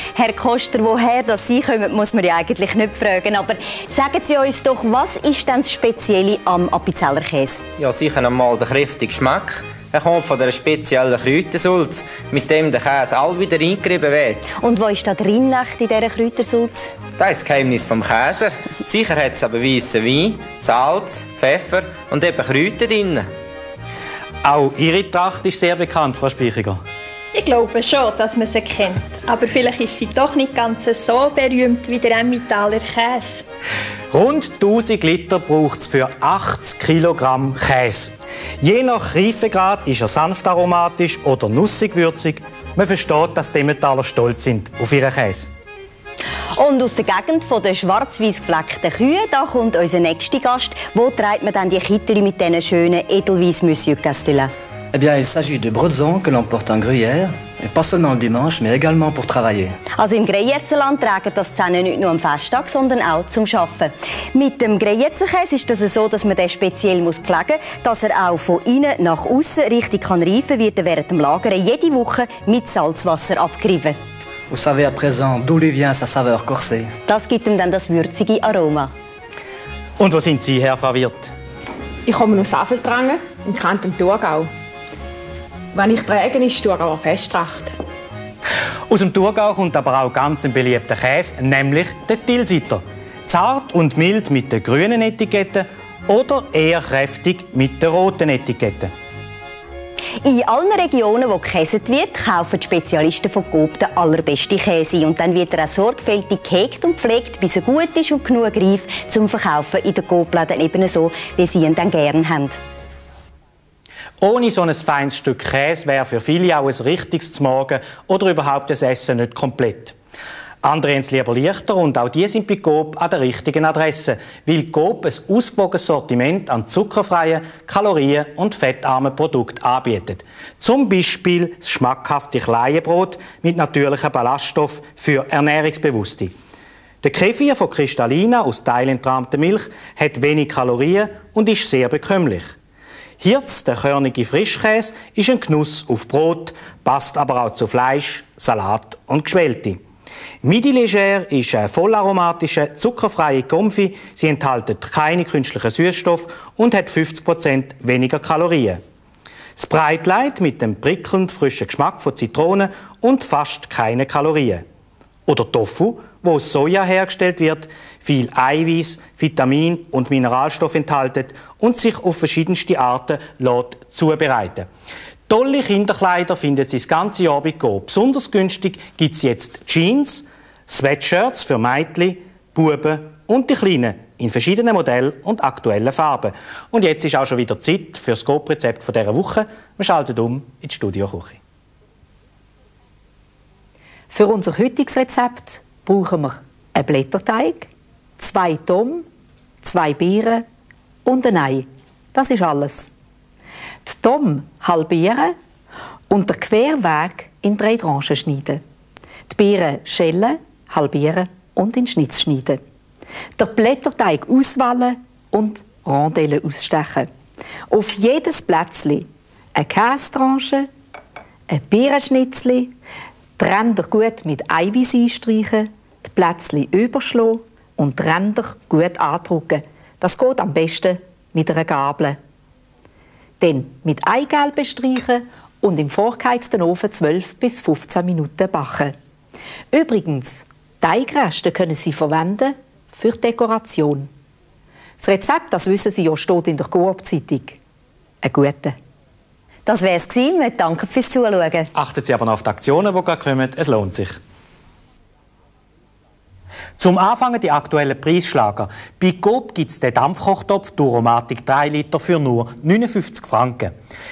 Herr Koster, woher das Sie kommen, muss man ja eigentlich nicht fragen. Aber sagen Sie uns doch, was ist denn das Spezielle am Appenzeller Käse? Ja, sicher einmal der kräftige Geschmack. Er kommt von der speziellen Kräutersulz, mit dem der Käse all wieder eingerieben wird. Und wo ist da drin in dieser Kräutersulz? Das ist das Geheimnis vom Käse. Sicher hat es aber weißen Wein, Salz, Pfeffer und eben Kräuter drin. Auch Ihre Tracht ist sehr bekannt, Frau Speichiger. Ich glaube schon, dass man sie kennt. Aber vielleicht ist sie doch nicht ganz so berühmt wie der Emmentaler Käse. Rund 1000 Liter braucht es für 80 Kilogramm Käse. Je nach Reifegrad ist er sanft aromatisch oder nussig-würzig. Man versteht, dass die Emmentaler stolz sind auf ihren Käse. Und aus der Gegend der schwarz-weiß gefleckten Kühe, da kommt unser nächster Gast. Wo treibt man dann die Kittel mit diesen schönen Edelweiss Monsieur Castella? Eh bien, il s'agit de Brodzon que l'on porte en gruyère, et pas seulement le dimanche, mais également pour travailler. Also im Greyerzenland tragen das Zähne nicht nur am Festtag, sondern auch zum Arbeiten. Mit dem Greyerzenkäse ist das so, dass man den speziell muss pflegen muss, dass er auch von innen nach außen richtig kann reifen wird er während dem Lagern jede Woche mit Salzwasser abgerieben. Vous savez à présent d'où lui vient sa saveur corsée. Das gibt ihm dann das würzige Aroma. Und wo sind Sie, Herr Frau Wirt? Ich komme aus Afeltrangen im Kanton Thurgau. Wenn ich trage, ist Thurgauer Festtracht. Aus dem Thurgau kommt aber auch ganz ein beliebter Käse, nämlich der Tilsiter. Zart und mild mit der grünen Etikette oder eher kräftig mit der roten Etikette. In allen Regionen, wo gekäset wird, kaufen die Spezialisten von Coop den allerbesten Käse. Und dann wird er auch sorgfältig gehegt und pflegt, bis er gut ist und genug reif zum Verkaufen in der Coop-Läden eben so, wie sie ihn dann gerne haben. Ohne so ein feines Stück Käse wäre für viele auch ein richtiges Morgen oder überhaupt das Essen nicht komplett. Andere haben es lieber leichter und auch die sind bei Coop an der richtigen Adresse, weil Coop ein ausgewogenes Sortiment an zuckerfreien, kalorien- und fettarmen Produkten anbietet. Zum Beispiel das schmackhafte Kleienbrot mit natürlichen Ballaststoffen für Ernährungsbewusste. Der Kefir von Kristallina aus teilentrahmter Milch hat wenig Kalorien und ist sehr bekömmlich. Hirz, der körnige Frischkäse, ist ein Genuss auf Brot, passt aber auch zu Fleisch, Salat und Geschwellte. Midi Leger ist ein vollaromatischer, zuckerfreier Konfi. Sie enthält keine künstlichen Süßstoffe und hat 50% weniger Kalorien. Das Breitleid mit dem prickelnd frischen Geschmack von Zitrone und fast keine Kalorien. Oder Tofu, wo aus Soja hergestellt wird, viel Eiweiß, Vitamin und Mineralstoff enthalten und sich auf verschiedenste Arten lässt zubereiten. Tolle Kinderkleider finden Sie das ganze Jahr bei Go. Besonders günstig gibt es jetzt Jeans, Sweatshirts für Mädchen, Buben und die Kleinen in verschiedenen Modellen und aktuellen Farben. Und jetzt ist auch schon wieder Zeit für das Coop-Rezept dieser Woche. Wir schalten um in die Studioküche. Für unser heutiges Rezept brauchen wir einen Blätterteig, zwei Tom, zwei Beeren und ein Ei. Das ist alles. Die Tom halbieren und den Querweg in drei Tranchen schneiden. Die Beeren schälen, halbieren und in Schnitz schneiden. Den Blätterteig auswählen und Rondellen ausstechen. Auf jedes Plätzchen eine Kästranche, ein Beerenschnitzli, die Ränder gut mit Eiweiß einstreichen, die Plätzchen überschlagen und die Ränder gut andrücken. Das geht am besten mit einer Gabel. Dann mit Eigelb bestreichen und im vorgeheizten Ofen 12 bis 15 Minuten backen. Übrigens, Teigreste können Sie verwenden für die Dekoration. Das Rezept, das wissen Sie ja, steht in der Coop-Zeitung. Ein guter. Das wäre es gewesen. Wir danken fürs Zuschauen. Achten Sie aber noch auf die Aktionen, die gerade kommen. Es lohnt sich. Zum Anfangen die aktuellen Preisschlager. Bei Coop gibt es den Dampfkochtopf Duromatic 3 Liter für nur 59 Franken.